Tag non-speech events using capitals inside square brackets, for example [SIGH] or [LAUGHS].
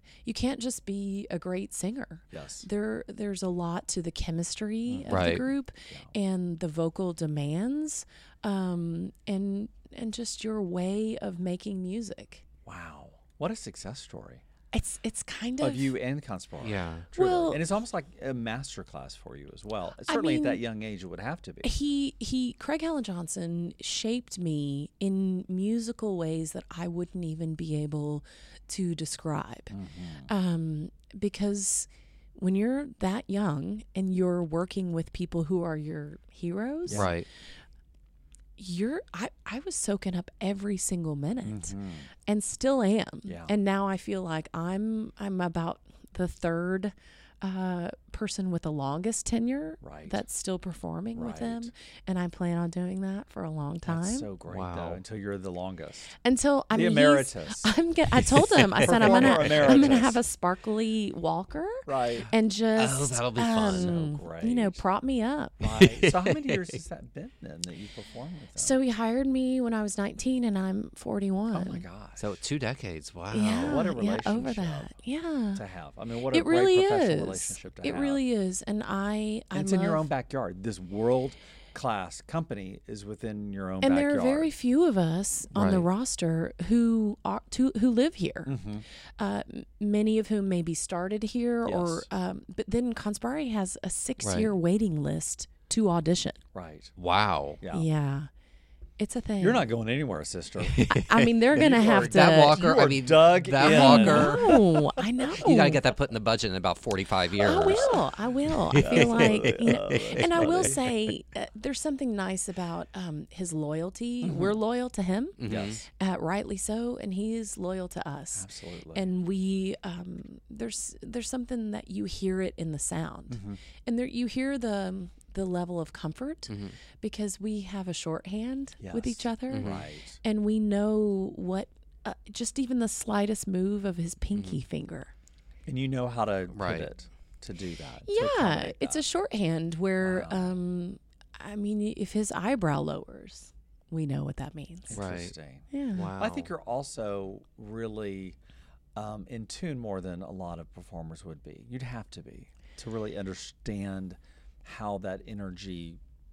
you can't just be a great singer. Yes. Mm. There, there's a lot to the chemistry of the Right. group and the vocal demands, um, and and just your way of making music. Wow. What a success story It's it's kind of, of you and Consperari. Yeah. Truly. Well- and it's almost like a master class for you as well. Certainly mean- at that young age, it would have to be. he he Craig Helen Johnson shaped me in musical ways that I wouldn't even be able to describe. Um, because when you're that young and you're working with people who are your heroes, Right. you're I, I was soaking up every single minute and still am. Mm-hmm. Yeah. And now I feel like I'm I'm about the third uh, person with the longest tenure Right. that's still performing with Right. them. And I plan on doing that for a long time. That's so great, Wow. though, until you're the longest. Until I'm The emeritus. [LAUGHS] I'm get, I told him I said I'm Performer gonna I'm gonna emeritus. have a sparkly walker [LAUGHS] Right. Oh, and just that'll be fun. So um, you know great. prop me up. Right. So how many years has that been then that you performed with them? So he hired me when I was 19 and I'm 41. oh my gosh. So two decades. Wow. Yeah, what a yeah, over relationship. that. Yeah, to have. I mean, what a Uh, it really great professional is. relationship to It have. really is, and I, I And it's in your love- own backyard. This world class company is within your own And backyard. there are very few of us on the Right. roster who are to, who live here. Mm-hmm. Uh, m- many of whom maybe started here, Yes. or um, but then Conspari has a six-year waiting list to audition. right. Wow. Yeah. Yeah, it's a thing. You're not going anywhere, [LAUGHS] sister. I mean, they're gonna have to. That walker. you I are mean, dug that in. walker. No, [LAUGHS] I know. You gotta get that put in the budget in about Oh, forty-five years. I will. I will. [LAUGHS] I feel like, you know, and I will say, uh, there's something nice about um, his loyalty. Mm-hmm. We're loyal to him, Yes, uh, rightly so, and he is loyal to us. absolutely. And we, um, there's there's something that you hear it in the sound, Mm-hmm. and there you hear the the level of comfort because we have a shorthand with Mm-hmm. Yes. Mm-hmm. each other, right. and we know what uh, just even the slightest move of his Mm-hmm. pinky finger. And you know how to Right. pivot to do that. to Yeah, accommodate it's that. a shorthand where, um, I mean, if his eyebrow lowers, we know what that means. Right. Interesting. Yeah. Wow. I think you're also really um, in tune more than a lot of performers would be. You'd have to be to really understand how that energy